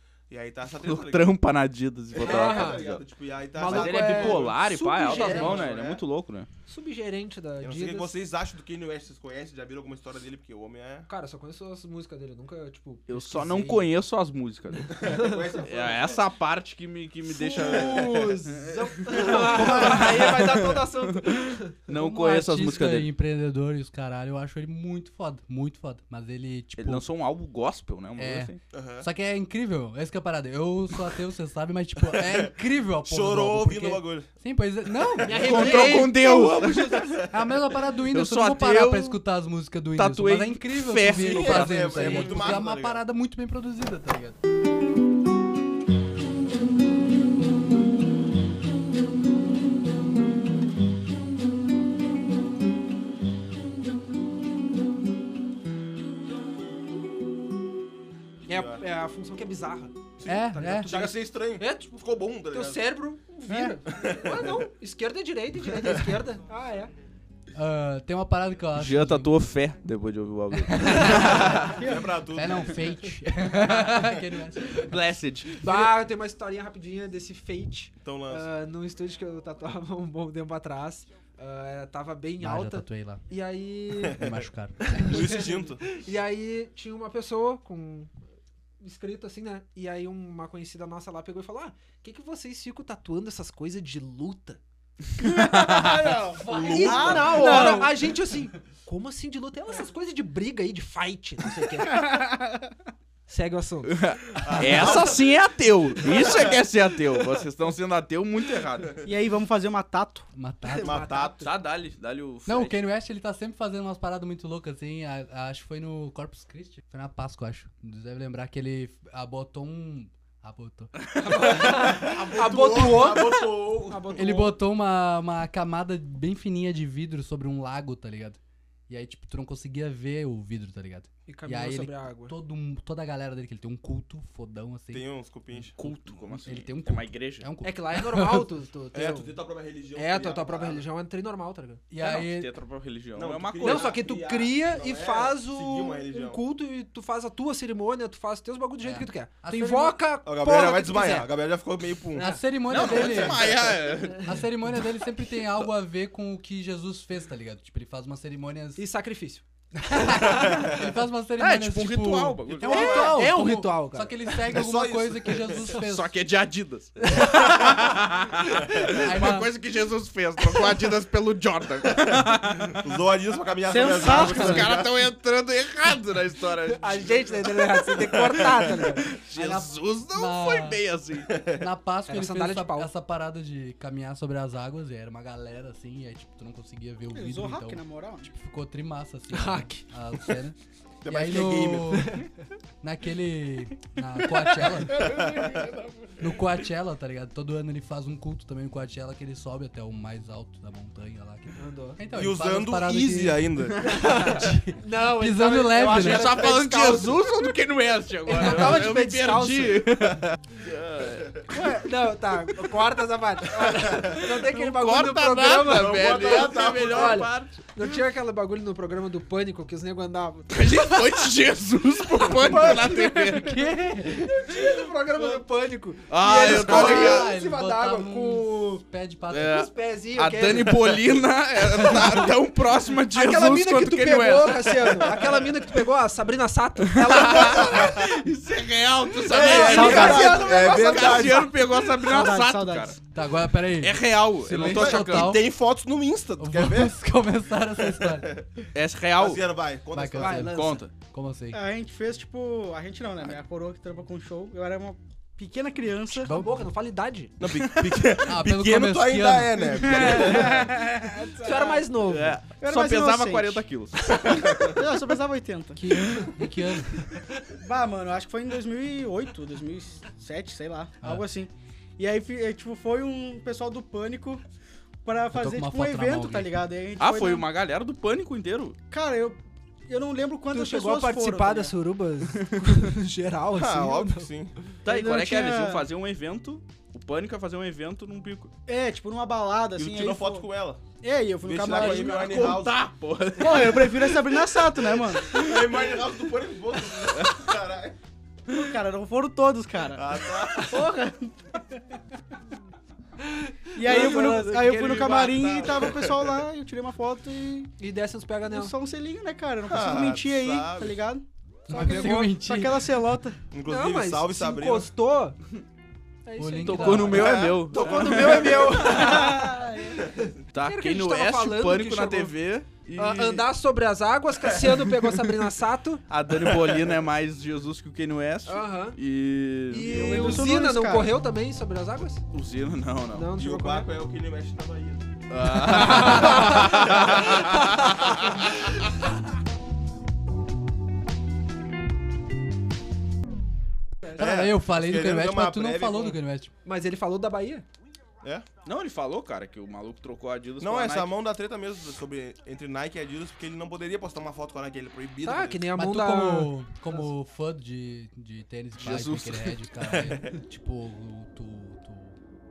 E aí tá essa treta, tá Colocou ligado? Trampa na Adidas e botava a Tá foto ligado? dela. Tipo, e aí tá Maluco Mas essa ele é é bipolar e pá, Ah, é altas subgerente, mãos, né? Ele é né? muito louco, né? Subgerente da Eu não sei o que Adidas. vocês acham do Kanye West, vocês conhecem, já viram alguma história dele, porque o homem é... Cara, eu só conheço as músicas dele, eu nunca, tipo. Eu só não pesquisei. conheço as músicas. Né? Conhece a É essa parte que me, que me deixa. Aí vai dar todo assunto. Não Como conheço as artista músicas e dele. empreendedor e os caralho, eu acho ele muito foda, muito foda. Mas ele, tipo. Ele lançou um álbum gospel, né? Uma É. coisa assim. Só que é incrível, essa que é a parada. Eu sou ateu, você sabe, mas, tipo, é incrível a porra. do Chorou álbum, ouvindo porque- o bagulho. Sim, pois é. Não, Encontrou com Deus. É a mesma parada do Whindersson, sou eu não vou ateu, parar pra escutar as músicas do Whindersson, tatuei mas é incrível fé, tu ver ele sim, é, fazendo isso é aí. muito Porque massa, é tá uma ligado? parada muito bem produzida, tá ligado? É a, é a função que é bizarra. É, é. Tu Chega a ser estranho. É, tipo, Ficou bom, tá teu ligado? cérebro vira. Ah, não. Esquerda é direita, direita é esquerda. Ah, é. Ah, tem uma parada que eu acho... Jean tatuou fé depois de ouvir o álbum. É pra tudo. É, não, fate. Aquele mesmo. Blessed. Bah, tem uma historinha rapidinha desse fate. Então lança. ah, num estúdio que eu tatuava um bom tempo atrás. Ah, tava bem Ah, já alta. tatuei lá. E aí. Me machucaram. O instinto. E aí tinha uma pessoa com escrito assim, né? E aí uma conhecida nossa lá pegou e falou: Ah, o que, que vocês ficam tatuando essas coisas de luta? Isso, Ah, na não. hora, a gente assim, como assim de luta? Ela, Essas coisas de briga aí, de fight, não sei o que. Segue o assunto. Essa sim é ateu. Isso é que é ser ateu. Vocês estão sendo ateu muito errado. E aí, vamos fazer uma tato? Matado. Matato. Tá, dá-lhe. Dá-lhe o. Não, o Fred. Kanye West, ele tá sempre fazendo umas paradas muito loucas, assim. a- a- acho que foi no Corpus Christi. Foi na Páscoa, acho. Tu deve lembrar que ele abotou um... Abotou. Abotoou. Botou. Ele botou uma, uma camada bem fininha de vidro sobre um lago, tá ligado? E aí, tipo, tu não conseguia ver o vidro, tá ligado? E E caminhou aí sobre ele- a água. Todo, um- toda a galera dele, que ele tem um culto fodão, assim. Tem uns cupins. culto, como assim? Ele tem um É uma culto. igreja? É um culto. É que lá é normal, tu, tu, tu- É, tu tem tua própria religião. é, tu tua, tem tua a própria parada. religião é trem normal, tá ligado? E É, não, aí, tu tem a própria religião. Não, é tu uma cria- coisa. Não, só que tu criar, cria não e é faz seguir o, uma um religião. culto e tu faz a tua cerimônia, tu faz os teus bagulhos do jeito É. que tu quer. A tu cerimônia- invoca. A porra Gabriela que vai tu desmaiar. A quiser. Gabriela já ficou meio pum. a cerimônia dele. Desmaiar. A cerimônia dele sempre tem algo a ver com o que Jesus fez, tá ligado? Tipo, ele faz umas cerimônias. E sacrifício. Ele faz umas cerimônias. tipo um ritual, o bagulho. É um ritual. É, é um tipo, ritual, cara. Só que ele segue É só alguma isso. coisa que Jesus fez. Só que é de Adidas. Aí Uma na- coisa que Jesus fez, trocou Adidas pelo Jordan. Usou a Adidas pra caminhar sobre as Sensato, águas. Os caras estão entrando errado na história. A gente tá entendendo errado, você tem que cortar, tá ligado? Jesus não na- foi bem assim. Na Páscoa Era ele fez sandália de essa, pau. essa parada de caminhar sobre as águas e era uma galera assim, e aí tipo, tu não conseguia ver o Ele usou vidro, hack, né? na então moral. ficou trimassa assim. Hack. A cena. Ainda E mais aí que é no... Naquele... Na Coachella. no Coachella, tá ligado? Todo ano ele faz um culto também no Coachella, que ele sobe até o mais alto da montanha lá. que- Andou. Então, E ele faz usando umas paradas Easy que- ainda. Não, então, Pisando leve, A é gente né? tá falando de Jesus ou do Ken West agora? Ele tava Eu- de eu me pé descalço. perdi. Ué, Não, tá. Corta essa parte. Olha, Não tem aquele bagulho Corta no programa. nada, velho. botar Essa é a nada, melhor olha. parte. Não tinha aquele bagulho no programa do Pânico que os nego andavam. A gente foi de Jesus pro pânico na TV. No um programa do Pânico. Ah, e eles eu tô correm ligado. em cima d'água um- com com pé de pato. É. os pezinhos. A que é- Dani Polina é, tá tão próxima de Aquela Jesus mina que quanto é. tu Ken pegou, West. Cassiano. Aquela mina que tu pegou, a Sabrina Sato. Ela Isso é real, tu É, sabe? saudade. É O verdade. Cassiano pegou a Sabrina Saudades, Sato, saudades. cara. Tá, agora peraí. É real, eu não Silêncio tô chocando. total. E tem fotos no Insta, tu quer ver? Vamos começar essa história. É real. Cassiano, vai. Conta a Vai, história. Cassiano. lança. Conta. Como assim? A gente fez, tipo... A gente não, né? Minha coroa que trampa com show. Eu era uma pequena criança. Cala a boca, não fala idade. Não, pe- pe- Ah, pelo pequeno tu começo, ainda Keanu. é, né? Tu era mais novo. Eu era Só mais pesava é- inocente. 40 quilos. Eu só pesava 80. Que ano? E que ano? Bah, mano, acho que foi em 2008, 2007, sei lá, Ah. algo assim. E aí, fi- eh, tipo, foi um pessoal do Pânico pra tô com fazer, uma tipo, um foto na evento, mão tá aqui. ligado? E aí a gente Ah, foi na- uma galera do pânico inteiro. Cara, eu, eu não lembro Tu quantas chegou a pessoas participar foram, tá das ligado? surubas geral, assim. Ah, ou óbvio que não? sim. Tá, e Ainda qual não é que era? Eles tinha- iam fazer um evento. O pânico ia fazer um evento num pico. É, tipo, numa balada, E assim. tu tirou aí foto foi- com ela. É, e eu fui no Vestido com a camarim. Amy Winehouse. Contar, porra. Pô, eu prefiro a Sabrina Sato, né, mano? É Imagem House do Pânico. pô. né? Caralho. Pô, cara, não foram todos, Ah, cara. tá. Porra! Ah. E aí eu fui no, aí eu fui no camarim e tava o pessoal lá, eu tirei uma foto e. E desce uns pega nela. Só um selinho, né, cara? Eu Não consigo Ah, mentir aí, sabe. tá ligado? Só, Não é consigo aquele- mentir. só aquela celota. Inclusive, salve se Sabrina. encostou... É O isso aí. link Tocou no meu, é É, meu. Tocou no meu, é meu. Tá, Era o que a quem gente no tava Oeste, falando Pânico que na chegou- TV. E Ah, andar sobre as águas, Cassiano pegou a Sabrina Sato. a Dani Bolina é mais Jesus que o Kanye West. Aham. E... E lembro o seu Zina nome, não cara. correu também sobre as águas? O Zino, não, não. Não, não E chegou o a correr. Paco é o que ele mexe na Bahia. Cara, eu falei do querendo Kanye West, dar é- uma mas tu não breve falou com- do Kanye West. Mas ele falou da Bahia. É? Não, ele falou, cara, que o maluco trocou a Adidas Não, pela essa é Nike. mão da treta mesmo sobre, entre Nike e Adidas, porque ele não poderia postar uma foto com a Nike, ele é proibido. Tá, que nem a Mas mão tu da... como, como fã de, de tênis Jesus. Jesus. bike, head, cara, é, tipo, o- tu, tu